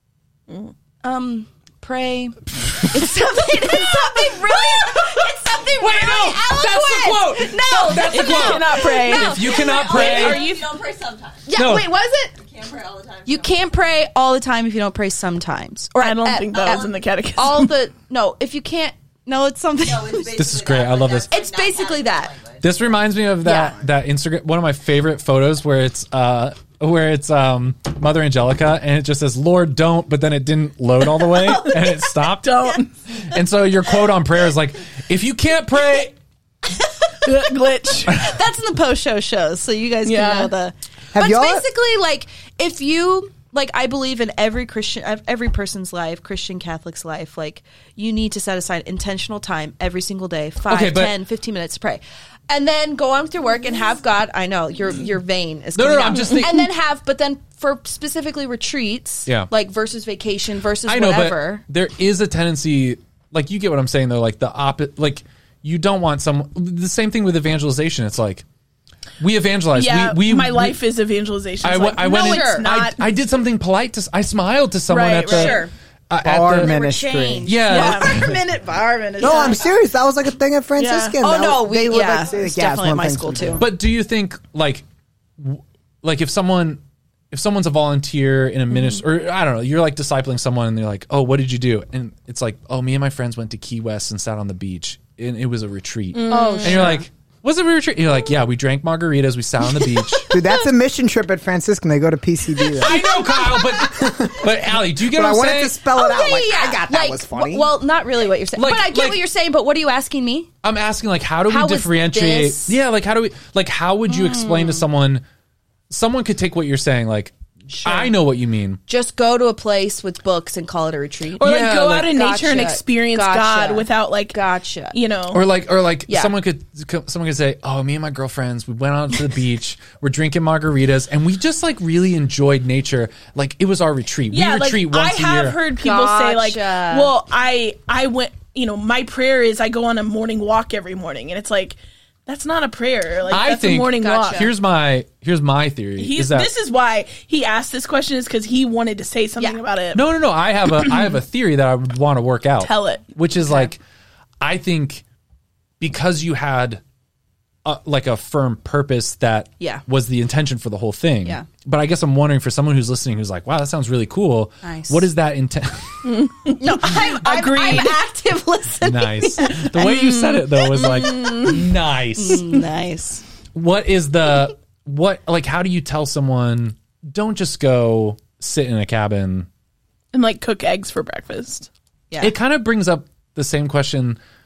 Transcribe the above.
um, pray. It's something. It's something really. It's something Wait, no, really that's the eloquent. quote. No, that's the no, quote. Not praying. No. If you cannot pray, Are you don't pray sometimes. Yeah, No. wait, was it? Can't pray all the time. You can't pray all the time if you don't pray sometimes. Or I don't at- think that at- was in the catechism. all the no. If you can't, no, it's something. No, it's This is basically great. that, I but love that's this. It's not basically that. language. This reminds me of that Yeah. that Instagram one of my favorite photos where it's uh where it's um Mother Angelica and it just says Lord don't but then it didn't load all the way and it stopped. don't And so your quote on prayer is like if you can't pray glitch. That's in the post show shows, so you guys Yeah. can know the. Have but y'all- it's basically like if you like, I believe in every Christian, ev- every person's life, Christian Catholic's life. Like you need to set aside intentional time every single day, five, Okay, ten, but- fifteen 10, 15 minutes to pray. And then go on with your work and have God. I know your your vein is No, no, coming no, out. I'm just thinking- And then have, but then for specifically retreats, Yeah. like versus vacation versus I know whatever. but there is a tendency like you get what I'm saying though like the opposite like you don't want some the same thing with evangelization it's like we evangelize Yeah, we, we we- my life is evangelization. I, It's w- like, I went no, in- it's it's I- not. I, did something polite to s- I smiled to someone Right, at the right. Sure. uh, at Bar the- ministry. yeah, Bar minute, bar minute. No, I'm serious. That was like a thing at Franciscan. Oh That was- no, we they yeah, would, like, say, it's yeah, definitely one at my thing school to do. too. But do you think like w- like if someone if someone's a volunteer in a Mm-hmm. ministry or I don't know, you're like discipling someone and they're like, "Oh, what did you do?" And it's like, "Oh, me and my friends went to Key West and sat on the beach and it was a retreat." Mm-hmm. Oh, and you're like, "Was it a retreat?" You're like, "Yeah, we drank margaritas, we sat on the beach." Dude, that's a mission trip at Franciscan. They go to PCB. I know, Kyle, but but Allie, do you get but what I I'm wanted saying? to spell it out. Oh, yeah, like, yeah, yeah. I got Oh, that Like, was funny. w- well, not really what you're saying, Like- but I get like- what you're saying. But what are you asking me? I'm asking like how do How we is differentiate? this- Hmm. Yeah, like how do we like how would you explain to someone someone could take what you're saying like I know what you mean. Just go to a place with books and call it a retreat. or like Yeah, go like- out in nature and Gotcha. experience Gotcha. God without like Gotcha. you know or like or like Yeah. someone could someone could say oh me and my girlfriends we went out to the beach we're drinking margaritas and we just like really enjoyed nature like it was our retreat yeah we like retreat I once a have year heard people say like Gotcha. well I I went you know my prayer is I go on a morning walk every morning and it's like That's not a prayer. Like I that's think a morning Gotcha. walk. here's my here's my theory. He's, is that this is why he asked this question is because he wanted to say something Yeah. about it. No, no, no. I have a I have a theory that I would want to work out. Tell it. Which is like, I think because you had a, like a firm purpose that Yeah. was the intention for the whole thing. Yeah. But I guess I'm wondering for someone who's listening who's like, wow, that sounds really cool. Nice. What is that intent? No, I'm, I'm, Agreed. I'm active listening. nice. The way you said it though was like Mm. nice. nice. What is the what like? How do you tell someone don't just go sit in a cabin And like cook eggs for breakfast. Yeah. It kind of brings up the same question.